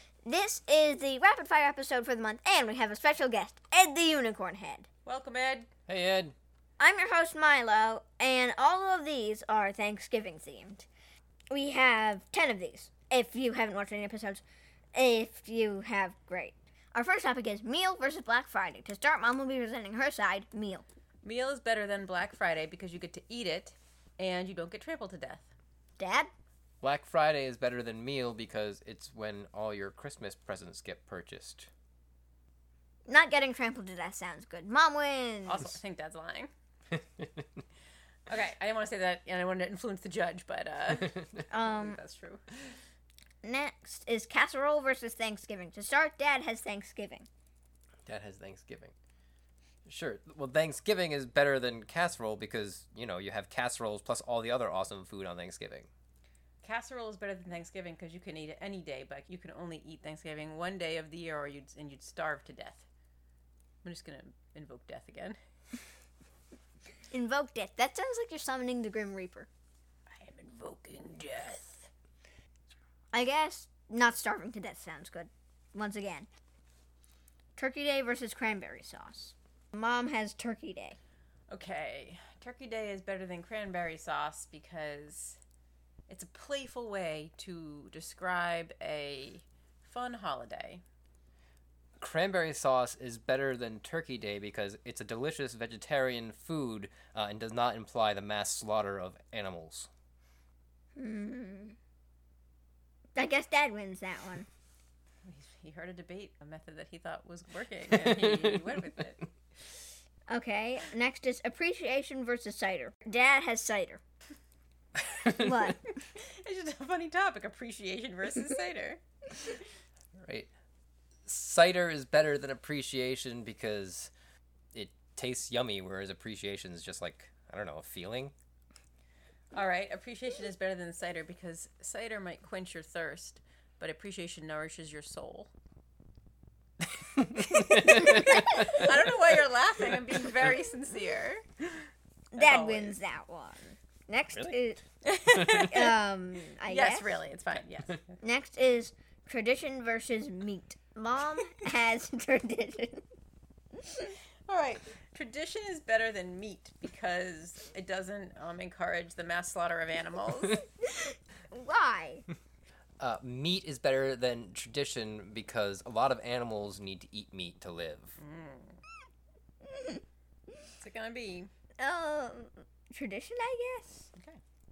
This is the rapid fire episode for the month, and we have a special guest, Ed the Unicorn Head. Welcome, Ed. Hey Ed, I'm your host, Milo, and all of these are Thanksgiving themed. We have 10 of these, if you haven't watched any episodes. If you have, great. Our first topic is meal versus Black Friday. To start, Mom will be presenting her side meal. Meal is better than Black Friday because you get to eat it and you don't get trampled to death. Dad? Black Friday is better than meal because it's when all your Christmas presents get purchased. Not getting trampled to death sounds good. Mom wins. Also, I think Dad's lying. Okay, I didn't want to say that and I wanted to influence the judge, but uh, I Um, think that's true. next is casserole versus Thanksgiving. To start, Dad has Thanksgiving. Dad has Thanksgiving. Sure. Well, Thanksgiving is better than casserole because, you know, you have casseroles plus all the other awesome food on Thanksgiving. Casserole is better than Thanksgiving because you can eat it any day, but you can only eat Thanksgiving one day of the year, or you'd and you'd starve to death. I'm just gonna invoke death again. Invoke death. That sounds like you're summoning the Grim Reaper. I am invoking death. I guess not starving to death sounds good. Once again, turkey day versus cranberry sauce. Mom has turkey day. Okay, Turkey Day is better than cranberry sauce because it's a playful way to describe a fun holiday. Cranberry sauce is better than Turkey Day because it's a delicious vegetarian food uh, and does not imply the mass slaughter of animals. I guess Dad wins that one. He- He heard a debate, a method that he thought was working, and he went with it. Okay, next is appreciation versus cider. Dad has cider. What? It's just a funny topic appreciation versus cider. Right. Cider is better than appreciation because it tastes yummy, whereas appreciation is just like, I don't know, a feeling. All right, appreciation is better than cider because cider might quench your thirst, but appreciation nourishes your soul. I don't know why you're laughing. I'm being very sincere. Dad always. wins that one. Next Really? is um. I yes, guess. really, it's fine. Yes. Next is tradition versus meat. Mom has tradition. All right. Tradition is better than meat because it doesn't um, encourage the mass slaughter of animals. Why? Uh, meat is better than tradition because a lot of animals need to eat meat to live. What's it gonna be? Um, tradition, I guess. Okay.